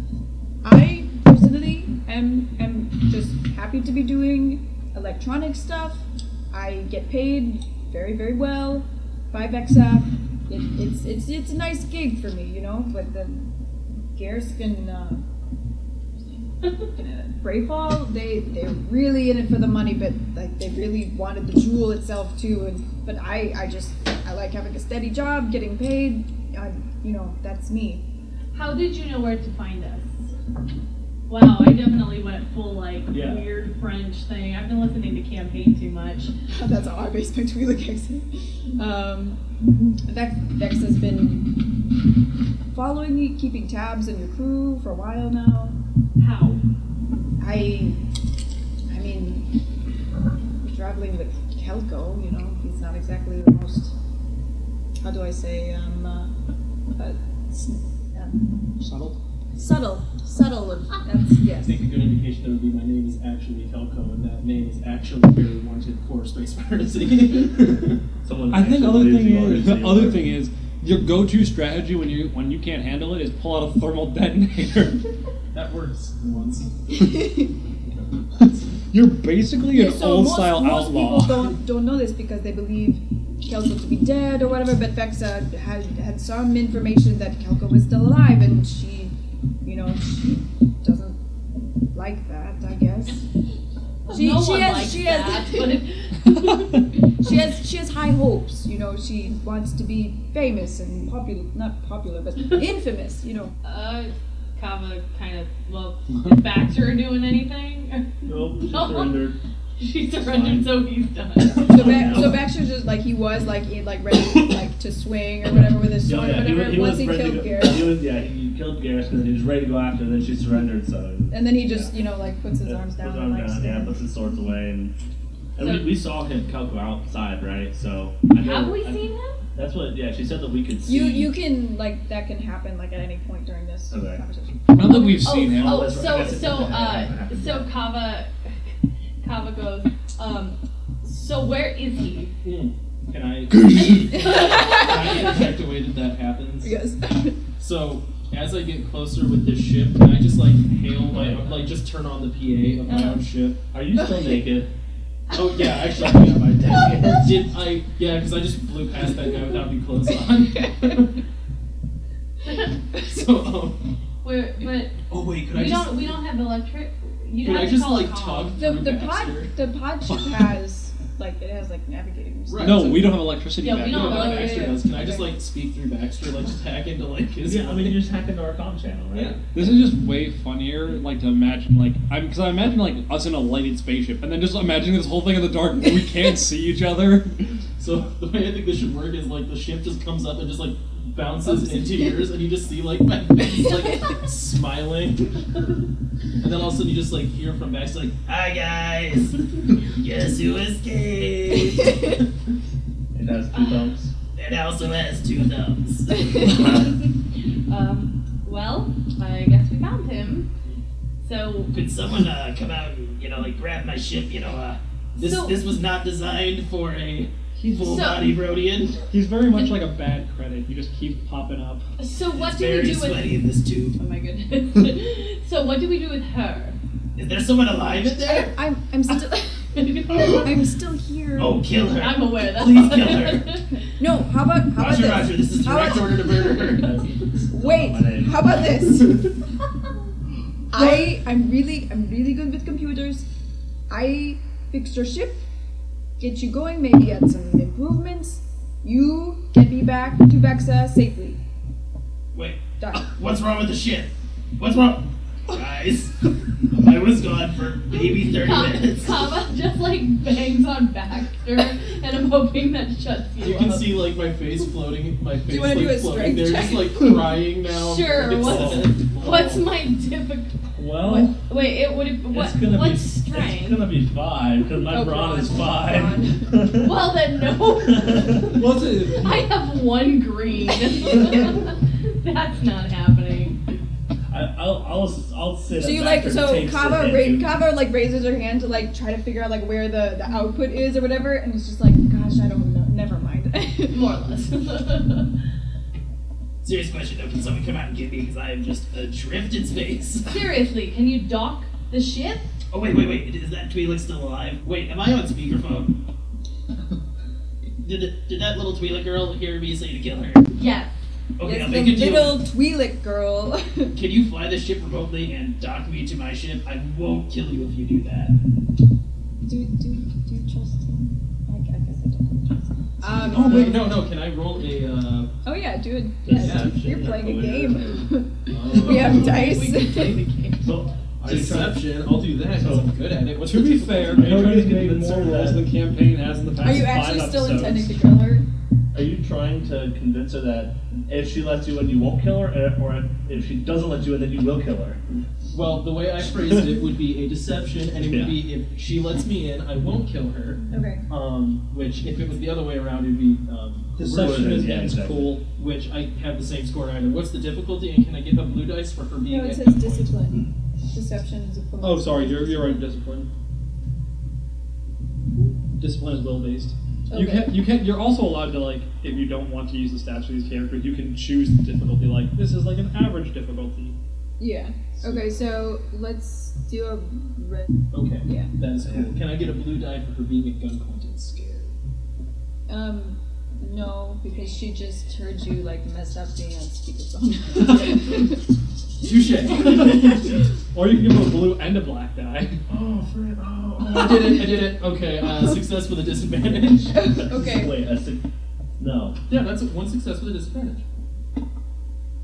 I personally am am just happy to be doing electronic stuff. I get paid very very well by Vexa. It, it's it's it's a nice gig for me, you know. But then Gareskin, uh, Brayfall, they they're really in it for the money, but like they really wanted the jewel itself too. And but I I just I like having a steady job, getting paid. I, you know that's me. How did you know where to find us? Wow, I definitely went full like Yeah. weird French thing. I've been listening to campaign too much. Oh, That's all our basement wheeler kicks in. Um, Vex, Vex has been following you, keeping tabs on your crew for a while now. How? I, I mean, traveling with Kelko, you know, he's not exactly the most, how do I say, um, uh, uh, s- um, Subtle. subtle, subtle, of, that's, I yes. think a good indication would be my name is actually Helco, and that name is actually very wanted for space piracy. Someone I think actually other believes thing you already is say the other word. thing is your go-to strategy when you when you can't handle it is pull out a thermal detonator. that works once. You're basically an Yeah, so old most, style most outlaw. people don't don't know this because they believe Kelko to be dead or whatever. But Vexa had had some information that Kelko was still alive, and she, you know, she doesn't like that. I guess she no she one has likes she that, has she has she has high hopes. You know, she wants to be famous and popular, not popular, but infamous. You know, Uh, Kava kind of well, backs her doing anything. Nope, she surrendered. she surrendered, so he's done. so Vex, so Vexa's just like he was like in, like ready like to swing or whatever with his Yeah, sword yeah, or whatever. he, was- he once was he ready to killed go- Garrett. He was, yeah, he killed Garrus and he was ready to go after, and then she surrendered, so. And then he just, you know, like puts his arms down Puts and arms like down, yeah, stands. puts his swords away, and. And So- we, we saw him Kelko outside, right? So I know, Have we I- seen him? That's what. Yeah, she said that we could see. You you can like that can happen like at any point during this Okay. conversation. I don't think we've seen him. Oh, that's so right. so uh, so Kava, Kava goes. Um, so where is he? Hmm. Can I? can I detect a way that that happens? Yes. So as I get closer with this ship, can I just like hail my own, like just turn on the PA of my own ship? Are you still naked? Oh yeah, actually, yeah, my dad. Did I? Yeah, because I just blew past that guy without any clothes oh. on. so um, Where? But oh wait, could I we just? don't we don't have electric. You Could have I to just call a like call. tug the through the pod Baxter? the pod ship has like it has like navigators. Right. no, so- we don't have electricity Yeah, back we there. don't No, have- like yeah, Baxter yeah. does. Can I just like speak through Baxter, like just hack into like his? Yeah, I mean, you just hacked into our comm channel, right? Yeah. This is just way funnier, like to imagine, like I'm because I imagine like us in a lighted spaceship, and then just imagining this whole thing in the dark. where We can't see each other. So the way I think this should work is like the ship just comes up and just like bounces into yours, and you just see like my face like smiling, and then all of a sudden you just like hear from back like, "Hi guys, guess who escaped?" It has two thumbs. It also has two thumbs. um, well, I guess we found him. So Could someone uh, come out and you know like grab my ship? You know, uh, this So- this was not designed for a full So- body Rhodian. He's very much like a bad credit. You just keep popping up. so what it's do we very do sweaty with in this tube. Oh my goodness. so what do we do with her? Is there someone alive in there? I'm I'm still I'm still here. Oh, kill her! I'm aware of that. Please kill her. No, how about how about Roger, this? Roger. This is How direct about- order to murder her. Wait, Oh, my name. how about this? I I'm really I'm really good with computers. I fix your ship, get you going, maybe add some improvements. You get me back to Vexa safely. Wait, Done. what's wrong with the ship? What's wrong, guys? I was gone for maybe thirty minutes. Kava just like bangs on Baxter, and I'm hoping that shuts you, You can up. see like my face floating, my face wanna like do a floating. strength They're check? just like crying now. Sure, It's- what's- What's my difficult? Well, Wait, it would. What? it's gonna What's be it's strength? gonna be five because my Oh, brawn is brawn. five. Well then, no. What's it? I have one green. That's not happening. I, I'll, I'll, I'll sit. So you at like Baxter so takes Kava it ra- and- Kava like raises her hand to like try to figure out like where the, the output is or whatever, and it's just like, gosh, I don't know. Never mind. More or less. Serious question though, can someone come out and get me? Because I am just adrift in space. Seriously, can you dock the ship? Oh wait, wait, wait. Is that Twi'lek still alive? Wait, am I on speakerphone? Did, did that little Twi'lek girl hear me say to kill her? Yes. Okay, I'll it's make a the deal. little Twi'lek girl. Can you fly the ship remotely and dock me to my ship? I won't kill you if you do that. Do, do, do you trust him? I, I guess I don't trust him. Ah, Um, no, no. Can I roll a? Uh, Oh yeah, dude. Yes. Yeah, dude, You're Yeah. playing a Oh, game. we have dice. We can play the game. So, Deception. I'll do that 'cause I'm good at it. To be fair, Are you trying nobody's to made convince more her rolls that- than campaign has in the past Are you five actually still episodes. intending to kill her? Are you trying to convince her that if she lets you in, you won't kill her, or or if she doesn't let you in, then you will kill her? Well, the way I phrased it would be a deception, and it would Yeah. be if she lets me in, I won't kill her. Okay. Um, which, if it was the other way around, it'd be um, deception Murder, is yeah, exactly. cool. Which I have the same score either. What's the difficulty, and can I get a blue dice for her being No, it at says gunpoint? discipline. Deception is a point. Oh, sorry, you're, you're right, discipline. Discipline is will based. You Okay. can you can you're also allowed to like if you don't want to use the stats for these characters, you can choose the difficulty. Like this is like an average difficulty. Yeah. Okay, so let's do a red. Okay, Yeah. that is cool. Can I get a blue die for her being at gunpoint and scared? Um, no, because she just heard you like mess up uh, being on speakerphone. Touche. Or you can give them a blue and a black die. Oh, Fred, oh. I did it. I did it. Okay, uh, success with a disadvantage. okay. Wait, I said, no. yeah, that's one success with a disadvantage.